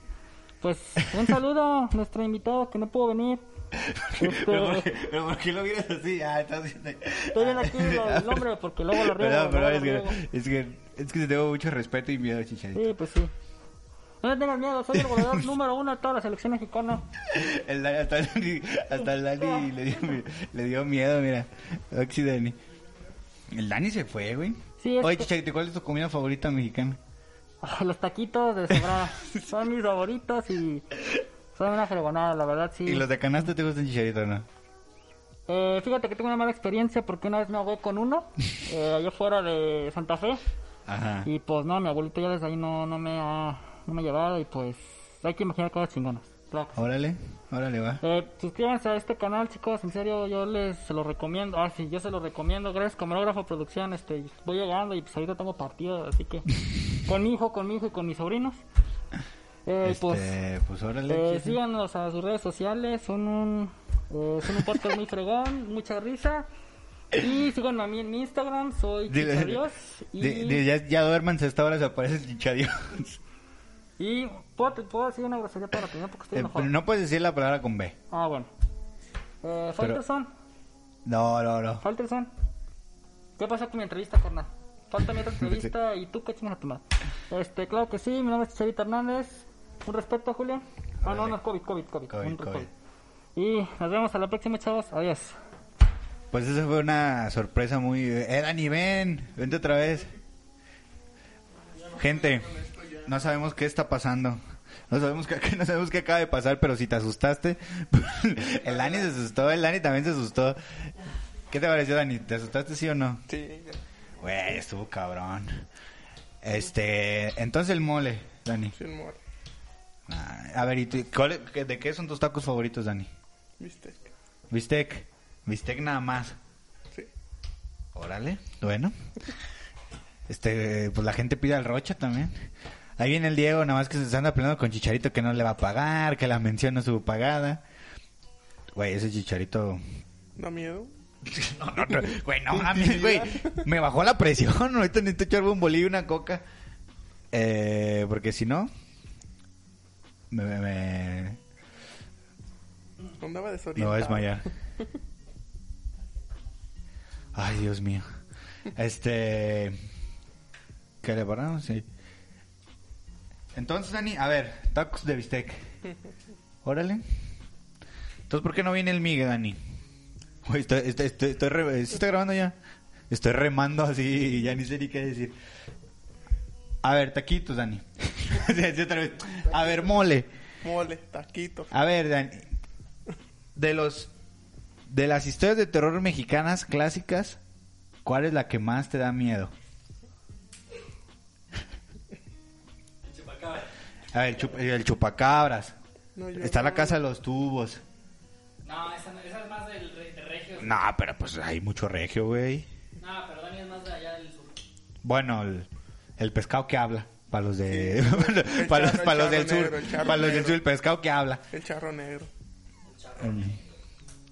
Pues un saludo a nuestro invitado que no pudo venir. Este, Pero, ¿por qué, pero ¿por qué lo miras así? Ah, estás haciendo... estoy viendo aquí el, el nombre porque luego lo riego. Perdón, perdón, es luego lo riego. que, es que, es que te tengo mucho respeto y miedo, chicharito. Sí, pues sí. No le tengas miedo, soy el goleador número uno de toda la selección mexicana. El Dani- hasta, el Dani, hasta el Dani le dio, mi- le dio miedo, mira. Oxi Dani. El Dani se fue, güey. Sí, es Oye, que- Chicharito, ¿cuál es tu comida favorita mexicana? Ah, Los taquitos de sobrada son mis favoritos y son una fregonada, la verdad sí. ¿Y los de canasta te gustan, Chicharito, o no? Eh, fíjate que tengo una mala experiencia porque una vez me ahogué con uno, eh, allá fuera de Santa Fe, Ajá. y pues no, mi abuelito ya desde ahí no, no, me, ha, no me ha llevado y pues hay que imaginar cosas chingonas. claro que sí. Órale, órale, va. Eh, suscríbanse a este canal, chicos. En serio, yo les se lo recomiendo. Ah, sí, yo se lo recomiendo. Gracias, camarógrafo producción. Este, voy llegando y pues ahorita tengo partido, así que con mi hijo, con mi hijo y con mis sobrinos. Eh, Este, pues pues, órale. eh, Chichi. síganos a sus redes sociales. Son un, eh, son un podcast muy fregón, mucha risa. Y síganme a mí en mi Instagram. Soy Dile- Chicharios. Y, Di- di- ya, ya duérmanse, hasta ahora se aparece el Chicharito. y ¿puedo, puedo decir una grosería para ti, ¿no? Porque estoy Eh, enojado. pero no puedes decir la palabra con B. Ah, bueno. Eh, Faitelson. No, no, no. Falterson, ¿qué pasa con mi entrevista, carnal? Falta mi otra entrevista y tú qué chingas a tu madre. Este, claro que sí, mi nombre es Chicharito Hernández. Un respeto, Julio. Ah, no, no, es COVID, COVID, COVID. COVID, un COVID. COVID. Y nos vemos a la próxima, chavos. Adiós. Pues esa fue una sorpresa muy... Eh, Dani, ven, vente otra vez. Gente, no sabemos qué está pasando. No sabemos qué, no sabemos qué acaba de pasar, pero si te asustaste, el Dani se asustó, el Dani también se asustó. ¿Qué te pareció, Dani? ¿Te asustaste sí o no? Sí, Güey, estuvo cabrón. Este, entonces el mole, Dani. sin mole. Ah, A ver, ¿y tú- cuál- ¿de qué son tus tacos favoritos, Dani? Viste. Bistec. Bistec nada más. Sí. Órale, bueno. Este, pues la gente pide al Rocha también. Ahí viene el Diego, nada más que se anda peleando con Chicharito que no le va a pagar, que la mención no estuvo pagada. Güey, ese Chicharito... ¿Da miedo? No, no, no, güey, no mames, güey. Me bajó la presión, ahorita necesito echarme un bolillo y una coca. Eh, porque si no... Me, me, me, Andaba me desorientado. voy a desmayar. Ay, Dios mío. Este. ¿Qué le paramos? Sí. Entonces, Dani, a ver, tacos de bistec. Órale. Entonces, ¿por qué no viene el migue, Dani? Güey, estoy, estoy, estoy- estoy re- ¿sí está grabando ya? Estoy remando así y ya ni sé ni qué decir. A ver, taquitos, Dani. Sí, otra vez. A ver, mole. Mole, taquito. A ver, Dani. De los de las historias de terror mexicanas clásicas, ¿cuál es la que más te da miedo? A ver, el, chup- el chupacabras. No, yo Está no- la casa de los tubos. No, esa, no- esa es más del re- de Regio. No, pero pues hay mucho regio, güey. No, pero Dani es más de allá del sur. Bueno, el, el pescado que habla. Para los de. Sí. para los- para los, El charro- para los el del charro sur. negro, el charro para los del negro. sur, el pescado que habla. El charro negro.